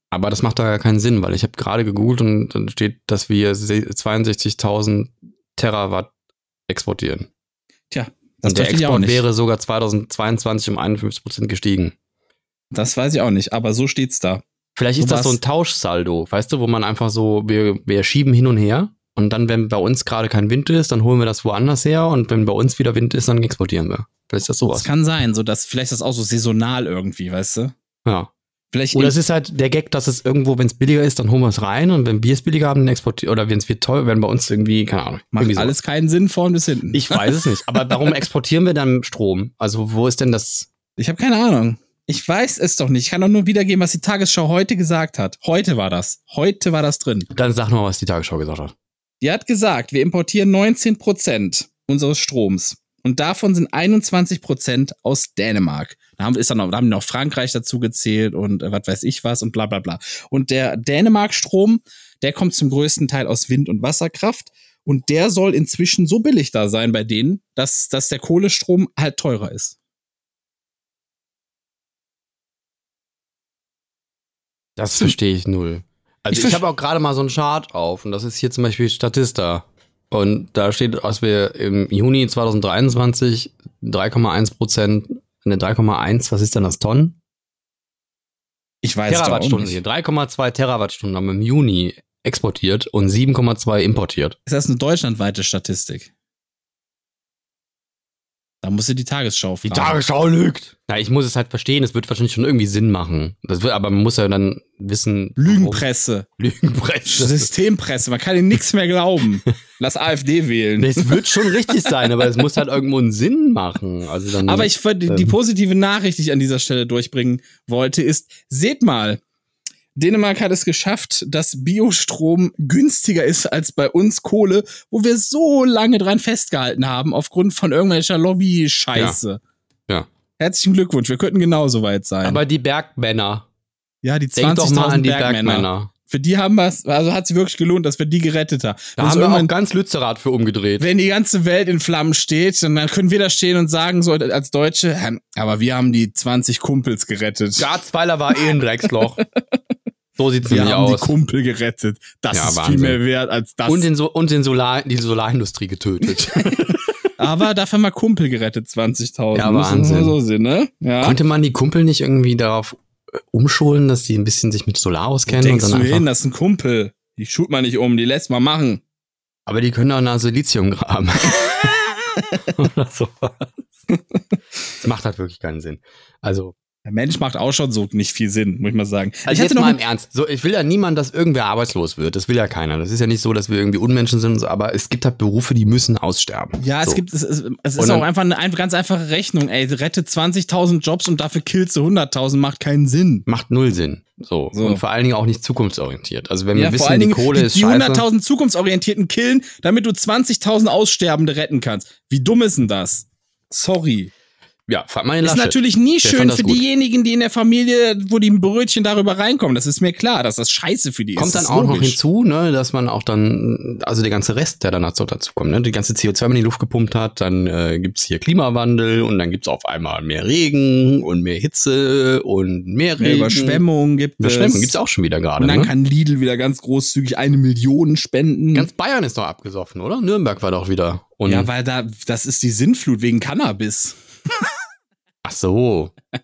Aber das macht da ja keinen Sinn, weil ich habe gerade gegoogelt und dann steht, dass wir se- 62.000 Terawatt exportieren. Tja, das und der verstehe ich auch Export nicht. wäre sogar 2022 um 51 Prozent gestiegen. Das weiß ich auch nicht, aber so steht's da. Vielleicht ist So das so was- ein Tauschsaldo, weißt du, wo man einfach so, wir, wir schieben hin und her und dann, wenn bei uns gerade kein Wind ist, dann holen wir das woanders her und wenn bei uns wieder Wind ist, dann exportieren wir. Vielleicht ist das sowas. Das kann sein, so dass vielleicht das auch so saisonal irgendwie, weißt du? ja. Vielleicht Oder es ist halt der Gag, dass es irgendwo, wenn es billiger ist, dann holen wir es rein und wenn wir es billiger haben, dann exportieren oder wenn es wir teuer, werden bei uns irgendwie, keine Ahnung. macht irgendwie sowas. alles keinen Sinn vorn bis hinten. Ich weiß es nicht. Aber warum exportieren wir dann Strom? Also wo ist denn das? Ich habe keine Ahnung. Ich weiß es doch nicht. Ich kann doch nur wiedergeben, was die Tagesschau heute gesagt hat. Heute war das. Heute war das drin. Dann sag noch, was die Tagesschau gesagt hat. Die hat gesagt, wir importieren 19 Prozent unseres Stroms. Und davon sind 21 Prozent aus Dänemark. Da haben, ist dann noch, da haben die noch Frankreich dazu gezählt und äh, was weiß ich was und bla bla bla. Und der Dänemark-Strom, der kommt zum größten Teil aus Wind- und Wasserkraft. Und der soll inzwischen so billig da sein bei denen, dass, dass der Kohlestrom halt teurer ist. Das verstehe ich null. Also Ich ich, habe auch gerade mal so einen Chart auf und das ist hier zum Beispiel Statista. Und da steht, dass wir im Juni 2023 3,1 Prozent, ne 3,1, was ist denn das, Tonnen? Ich weiß es doch auch Terawattstunden nicht. hier. 3,2 Terawattstunden haben wir im Juni exportiert und 7,2 importiert. Ist das eine deutschlandweite Statistik? Da musst du die Tagesschau fragen. lügt. Ja, ich muss es halt verstehen, es wird wahrscheinlich schon irgendwie Sinn machen. Das wird, aber man muss ja dann wissen. Lügenpresse, warum- Lügenpresse. Systempresse, man kann ihnen nichts mehr glauben. Lass AfD wählen. Es wird schon richtig sein, aber es muss halt irgendwo einen Sinn machen. Also dann Aber ich wollte- die Ähm. positive Nachricht, die ich an dieser Stelle durchbringen wollte, ist, seht mal, Dänemark hat es geschafft, dass Biostrom günstiger ist als bei uns Kohle, wo wir so lange dran festgehalten haben, aufgrund von irgendwelcher Lobby-Scheiße. Ja. Ja. Herzlichen Glückwunsch, wir könnten genauso weit sein. Aber die Bergmänner. ja, die Denk doch mal 20.000 an die Bergmänner. Bergmänner. Für die haben wir es, also hat sich wirklich gelohnt, dass wir die gerettet haben. Da Wenn's haben wir auch irgendwann- ganz Lützerath für umgedreht. wenn die ganze Welt in Flammen steht, dann dann können wir da stehen und sagen, so als Deutsche, "Hm, aber wir haben die 20 Kumpels gerettet. Garzweiler war eh ein Drecksloch. So sieht's Wir nämlich haben aus. die Kumpel gerettet. Das Ja, ist Wahnsinn. viel mehr wert als das. Und, den so und den Solar, die Solarindustrie getötet. aber dafür mal Kumpel gerettet, 20.000. Ja, Muss man Wahnsinn. So sehen, ne? Ja. Konnte man die Kumpel nicht irgendwie darauf äh, umschulen, dass die ein bisschen sich mit Solar auskennen? Denkst du einfach, hin, das ist ein Kumpel. Die schult man nicht um, die lässt man machen. aber die können doch nach Silizium graben. Oder sowas. Das macht halt wirklich keinen Sinn. Also, Der Mensch macht auch schon so nicht viel Sinn, muss ich mal sagen. also jetzt mal im Ernst. So, ich will ja niemand, dass irgendwer arbeitslos wird. Das will ja keiner. Das ist ja nicht so, dass wir irgendwie Unmenschen sind, und so, aber es gibt halt Berufe, die müssen aussterben. ja, es so. gibt, es, es, es Und ist dann- auch einfach eine ein, ganz einfache Rechnung. Ey, rette 20.000 Jobs und dafür killst du 100.000, macht keinen Sinn. Macht null Sinn. So. So. Und vor allen Dingen auch nicht zukunftsorientiert. Also, wenn wir wissen, vor allen die Dingen Kohle die, ist die scheiße. 100.000 zukunftsorientierten killen, damit du 20.000 Aussterbende retten kannst. Wie dumm ist denn das? Sorry. ja, frag mal den Ist Laschet. natürlich nie Der schön fand das für gut. diejenigen, die in der Familie, wo die Brötchen darüber reinkommen. Das ist mir klar, dass das scheiße für die Kommt ist. dann Das auch ist noch logisch. hinzu, ne, dass man auch dann, also der ganze Rest, der dann dazu, dazu kommt, ne, die ganze CO2 wenn man in die Luft gepumpt hat, dann äh, gibt's hier Klimawandel und dann gibt's auf einmal mehr Regen und mehr Hitze und mehr Regen. Eine Überschwemmung gibt Überschwemmung es. gibt's auch schon wieder gerade. Und dann Ne? kann Lidl wieder ganz großzügig eine Million spenden. Ganz Bayern ist doch abgesoffen, oder? Nürnberg war doch wieder. Und Hm. ja, weil da, das ist die Sinnflut wegen Cannabis. ach so,